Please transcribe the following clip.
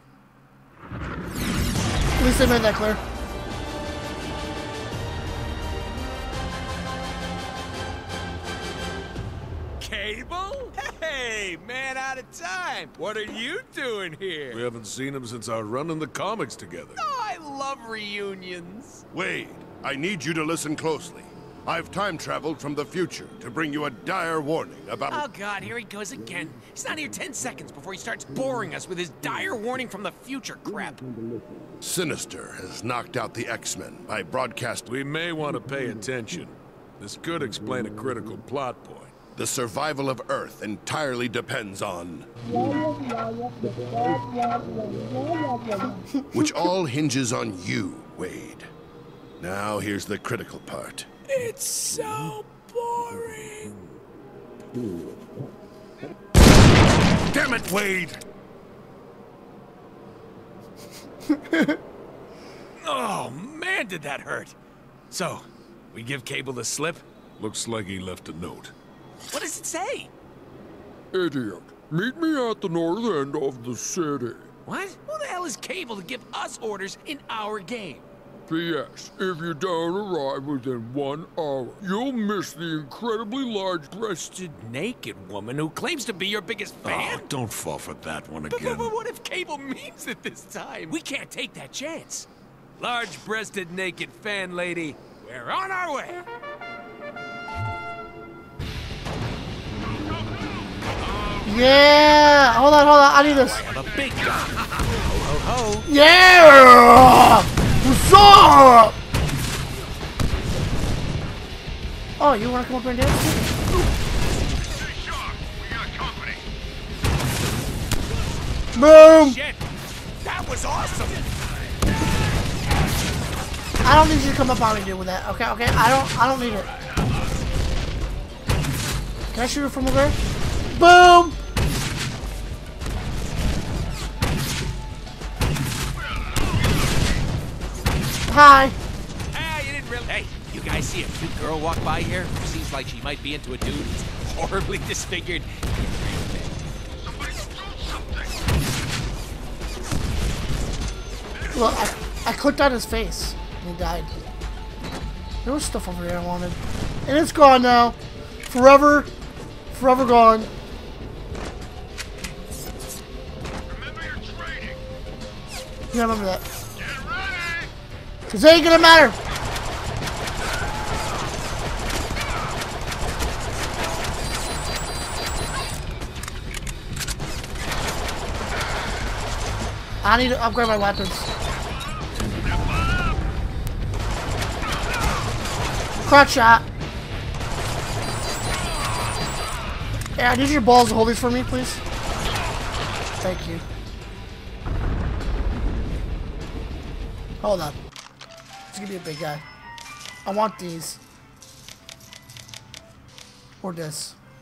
seen him since our run in the comics together. Oh, I love reunions. Wade, I need you to listen closely. I've time traveled from the future to bring you a dire warning about. Oh god, here he goes again. He's not here 10 seconds before he starts boring us with his dire warning from the future crap. Sinister has knocked out the X-Men by broadcast. We may want to pay attention. This could explain a critical plot point. The survival of Earth entirely depends on. Which all hinges on you, Wade. Now here's the critical part. It's so boring. Damn it, Wade! Oh man, did that hurt. So, we give Cable the slip? Looks like he left a note. What does it say? Idiot. Meet me at the north end of the city. What? Who the hell is Cable to give us orders in our game? P.S. If you don't arrive within one hour, you'll miss the incredibly large breasted. Breasted naked woman who claims to be your biggest oh, fan? Oh, don't fall for that one But, but, again. but what if Cable means it this time? We can't take that chance. Large breasted naked fan lady, we're on our way. Yeah. Hold on, hold on. I need this. Yeah. What's up? Oh, you want to come up here and dance? Boom. That was awesome. I don't need you to come up on me, dude, with that. Okay, okay. I don't. I don't need it. Can I shoot it from over there? Boom. Hi. Hey, you didn't really. Hey, you guys see a cute girl walk by here? who Seems like she might be into a dude who's horribly disfigured. Look, I, I clicked on his face and he died. There was stuff over here I wanted. And it's gone now. Forever. Forever gone. Remember your training. Yeah, I remember that. Cause it ain't gonna matter. I need to upgrade my weapons. Crotch shot. Yeah, I need your balls to hold these for me, please. Thank you. Hold on. It's gonna be a big guy. I want these. Or this.